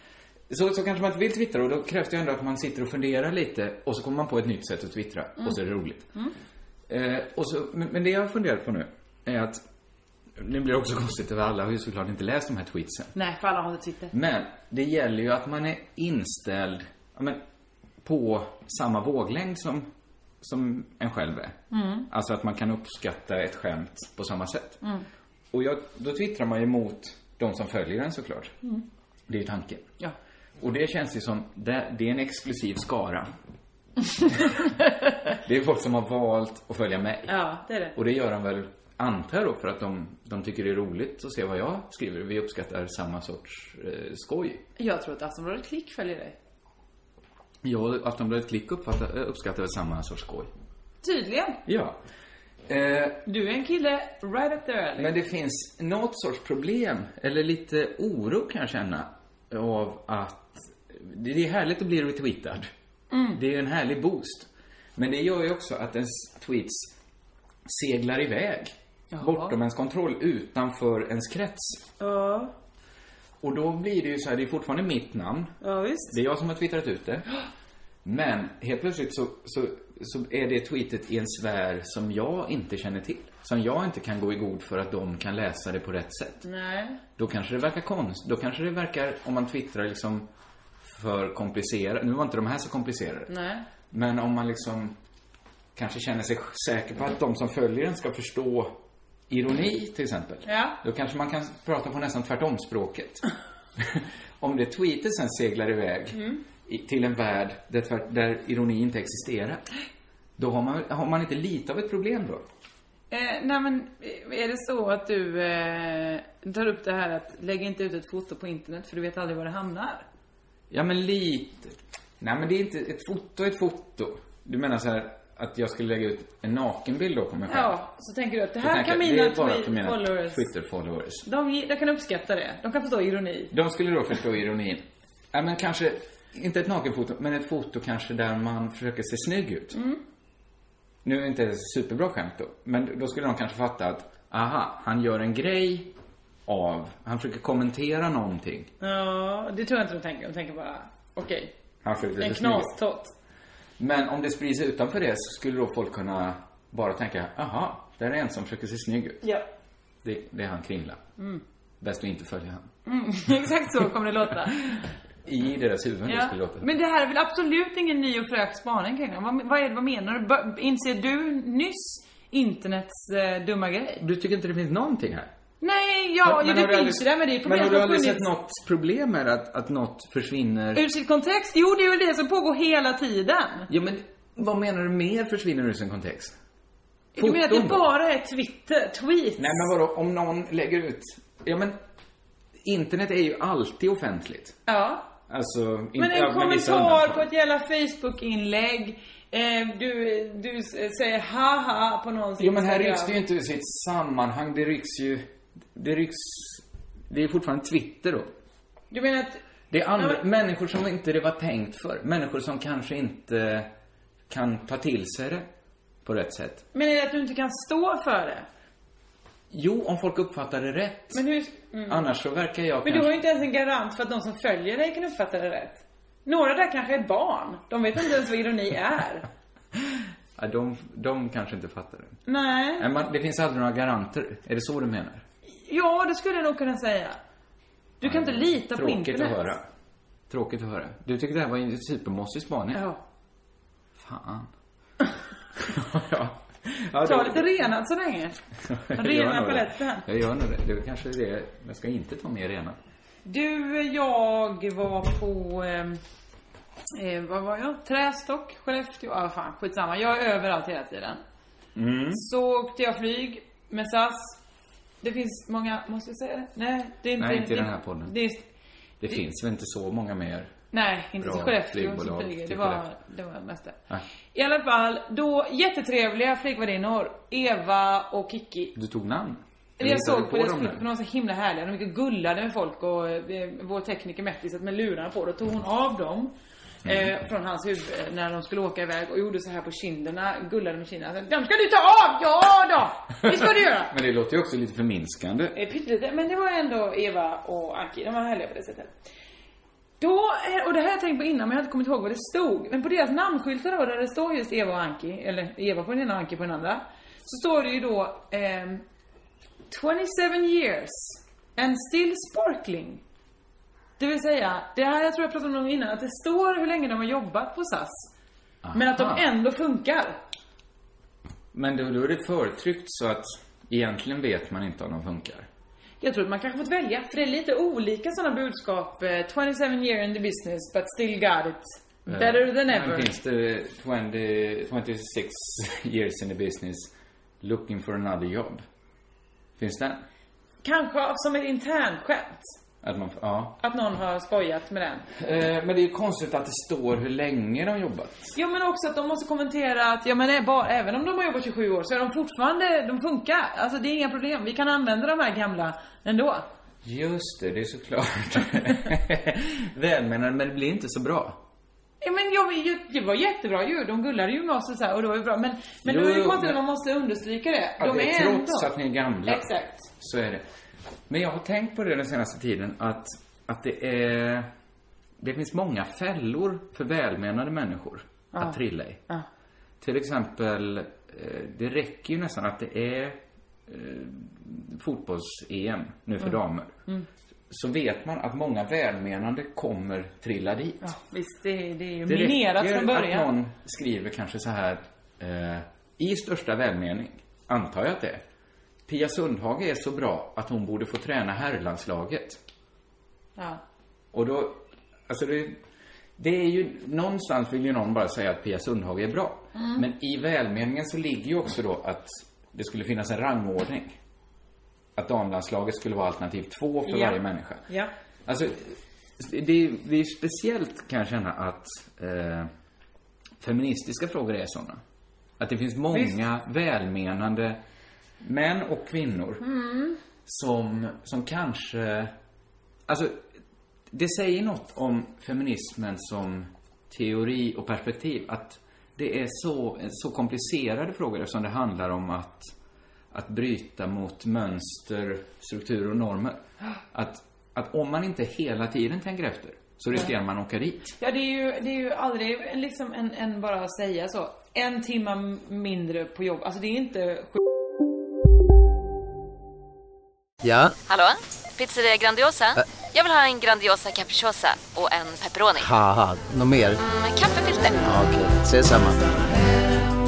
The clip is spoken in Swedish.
det. Så, så kanske man inte vill twittra och då krävs det ju ändå att man sitter och funderar lite och så kommer man på ett nytt sätt att twittra och så är det roligt. Eh, och så, men, men det jag har funderat på nu är att, nu blir det också konstigt över alla har ju såklart inte läst de här tweetsen. Nej, för alla har inte Twitter. Men det gäller ju att man är inställd ja, men, på samma våglängd som, som en själv är. Alltså att man kan uppskatta ett skämt på samma sätt. Och jag, då twittrar man ju mot de som följer den såklart. Det är ju tanken. Ja. Och det känns ju som, det, det är en exklusiv skara. det är folk som har valt att följa mig. Ja, det är det. Och det gör de väl, antar jag då, för att de, de tycker det är roligt att se vad jag skriver. Vi uppskattar samma sorts eh, skoj. Jag tror att Aftonbladet Klick följer dig. Jag och Aftonbladet Klick uppfattar, eh, uppskattar väl samma sorts skoj. Tydligen. Ja. Eh, Du är en kille right up there alley. men det finns något sorts problem, eller lite oro kan jag känna, av att det det är härligt att bli retweetad. Det är ju en härlig boost. Men det gör ju också att ens tweets seglar iväg. Bortom ens kontroll, utanför ens krets. Ja, Och då blir det ju så här, det är fortfarande mitt namn. ja visst. Det är jag som har twittrat ut det. Men helt plötsligt så, så, så är det tweetet i en sfär som jag inte känner till. Som jag inte kan gå i god för att de kan läsa det på rätt sätt. Nej. Då kanske det verkar konst. Då kanske det verkar, om man twittrar liksom för komplicerat. Nu var inte de här så komplicerade. Nej. Men om man liksom kanske känner sig säker på att de som följer en ska förstå ironi till exempel. Ja. Då kanske man kan prata på nästan tvärtom språket. Om det tweetet sen seglar iväg Mm. i, till en värld där, tvärt, där ironi inte existerar. Då har man, har man inte lite av ett problem då. Eh, nej men, eh, är det så att du eh, tar upp det här att lägg inte ut ett foto på internet för du vet aldrig var det hamnar? Ja, men lite. Nej, men det är inte... Ett foto är ett foto. Du menar så här att jag skulle lägga ut en nakenbild då på mig själv? Ja, så tänker du att det Då här tänker kan jag, mina Det är bara för tweet- mina followers... Twitter-followers. De, ge- de kan uppskatta det. De kan förstå ironi. De skulle då förstå ironin. Ja, men kanske... Inte ett nakenfoto, men ett foto kanske där man försöker se snygg ut. Mm. Nu är det inte ett superbra skämt då, men då skulle de kanske fatta att aha, han gör en grej av... Han försöker kommentera någonting. Ja, det tror jag inte de tänker. De tänker bara, okej, Han försöker en se snygg ut. knastott. Men om det sprids utanför det så skulle då folk kunna bara tänka, aha, där är en som försöker se snygg ut. Ja. Det, det är han Kringla. Mm. Bäst att inte följa han. Exakt så kommer det låta. I deras huvuden det Ja. skulle låta. Men det här är väl absolut ingen ny och fräsch spaning kring det. vad, vad, är det, vad menar du? Bör- Inser du nyss internets eh, dumma grej? Du tycker inte det finns någonting här? Nej, ja, Men ju, har det du finns ju aldrig- där men det är Men problem har som du har aldrig sett funnits något problem med att, att något försvinner? ur sin kontext. Jo, det är väl det som pågår hela tiden. Ja, men vad menar du mer försvinner ur sin kontext? Du menar att Foton det då? bara är Twitter, tweets? Nej, men vadå, om någon lägger ut... Ja, men internet är ju alltid offentligt. Ja. Alltså, inte, Men en ja, med vissa kommentar undantag. på ett jävla Facebook-inlägg. Eh, du, du s- säger haha på någons Jo men här Instagram. rycks det ju inte ur sitt sammanhang. Det rycks ju... Det rycks... Det är fortfarande Twitter då. Du menar att... Det är andra, Ja, men- människor som inte det var tänkt för. Människor som kanske inte kan ta till sig det på rätt sätt. Men är det att du inte kan stå för det? Jo, om folk uppfattar det rätt. Men hur... Mm. Annars så verkar jag Men du kanske... har ju inte ens en garant för att de som följer dig kan uppfatta det rätt. Några där kanske är barn. De vet inte ens vad ironi är. Ja, de, de kanske inte fattar det. Nej. Men man, det finns aldrig några garanter. Är det så du menar? Ja, det skulle jag nog kunna säga. Du kan inte lita på internet. Tråkigt att höra. Tråkigt att höra. Du tyckte det här var typ en supermossig spaning? Ja. Fan. ja. ja Ta då- lite renat så länge. Jag Rena gör nog det. paletten. Jag gör nog det. Det är kanske det. Jag ska inte ta med rena. Du, jag var på... ehm, Eh, vad var jag? Trästock, Skellefteå. Ah, fan, skitsamma. Jag är överallt hela tiden. Mm. Så åkte jag flyg med SAS. Det finns många... Måste jag säga det? Nej, det är inte... Nej, inte i det- den här podden. Det är, Det finns väl inte så många mer. Nej, inte Bra till Skellefteå som flygbolag flyger. Det till var, Skellefteå. det var mest det. Nej. I alla fall, då jättetrevliga flygvärdinnor. Eva och Kiki. Du tog namn? Det jag Hittade du såg på deras dem klipp, nu? för de var så himla härliga. De gick och gullade med folk och eh, vår tekniker Metti satt med lurarna på. Då tog hon av dem eh, från hans huvud när de skulle åka iväg och gjorde så här på kinderna, gullade med kinderna. Så, De ska du ta av! Ja då! Det ska du göra! Men det låter ju också lite förminskande. Eh, Pyttelite, men det var ändå Eva och Aki. De var härliga på det sättet. Då, eh, och det här har jag tänkt på innan men jag har inte kommit ihåg vad det stod. Men på deras namnskyltar då, där det står just Eva och Anki, eller Eva på den ena och Anki på den andra. Så står det ju då ehm, 27 years and still sparkling. Det vill säga, det här jag tror jag pratade om innan, att det står hur länge de har jobbat på SAS. Eh, Men att de Aha. ändå funkar. Men då, då är det förtryckt så att egentligen vet man inte om de funkar. Jag tror att man kanske fått välja, för det är lite olika sådana budskap. eh, 27 year in the business, but still got it. Better than Men ever. finns det 20, 26 years in the business looking for another job? Finns den? Kanske av- som ett internskämt. Att man, ja. Att någon har skojat med den. Eh, men det är ju konstigt att det står hur länge de jobbat. Jo men också att de måste kommentera att, ja men är bara, även om de har jobbat 27 år så är de fortfarande, de funkar. Alltså det är inga problem, vi kan använda de här gamla ändå. Just det, det är såklart. Välmenande, men det blir inte så bra. Ja men jag, jag, det var jättebra ju, de gullade ju med oss och så här, och det var ju bra. Men, men Jo, då är det jo, konstigt att men- man måste understryka det. Ja, de det är är ändå... trots att ni är gamla. Exakt. Så är det. Men jag har tänkt på det den senaste tiden att, att det är... Det finns många fällor för välmenande människor att trilla i. Ja. Till exempel, eh, det räcker ju nästan att det är eh, fotbolls-EM nu för Mm. damer. Så vet man att många välmenande kommer trilla dit. Ja, visst, det, det är ju Det minerat räcker från början. att någon skriver kanske så här eh, i största välmening, antar jag att det är. Pia Sundhage är så bra att hon borde få träna herrlandslaget. Ja. Och då, alltså det, det är ju, någonstans vill ju någon bara säga att Pia Sundhage är bra. Mm. Men i välmeningen så ligger ju också då att det skulle finnas en rangordning. Att damlandslaget skulle vara alternativ två för Ja. varje människa. Ja. Alltså, det är, det är speciellt kan jag känna att eh, feministiska frågor är sådana. Att det finns många välmenande män och kvinnor som, som kanske... Alltså, det säger något om feminismen som teori och perspektiv. Att det är så, så komplicerade frågor eftersom det handlar om att, att bryta mot mönster, strukturer och normer. Att, att om man inte hela tiden tänker efter så riskerar man att åka dit. Ja, det är ju, det är ju aldrig en- liksom en, en bara säga så. En timma m- mindre på jobb. Alltså det är inte Ja, Hallå? Pizzeria Grandiosa? Jag vill ha en Grandiosa capriciosa och en pepperoni. haha, något mer? Med kaffefilter. Ja, Okej, ses samma.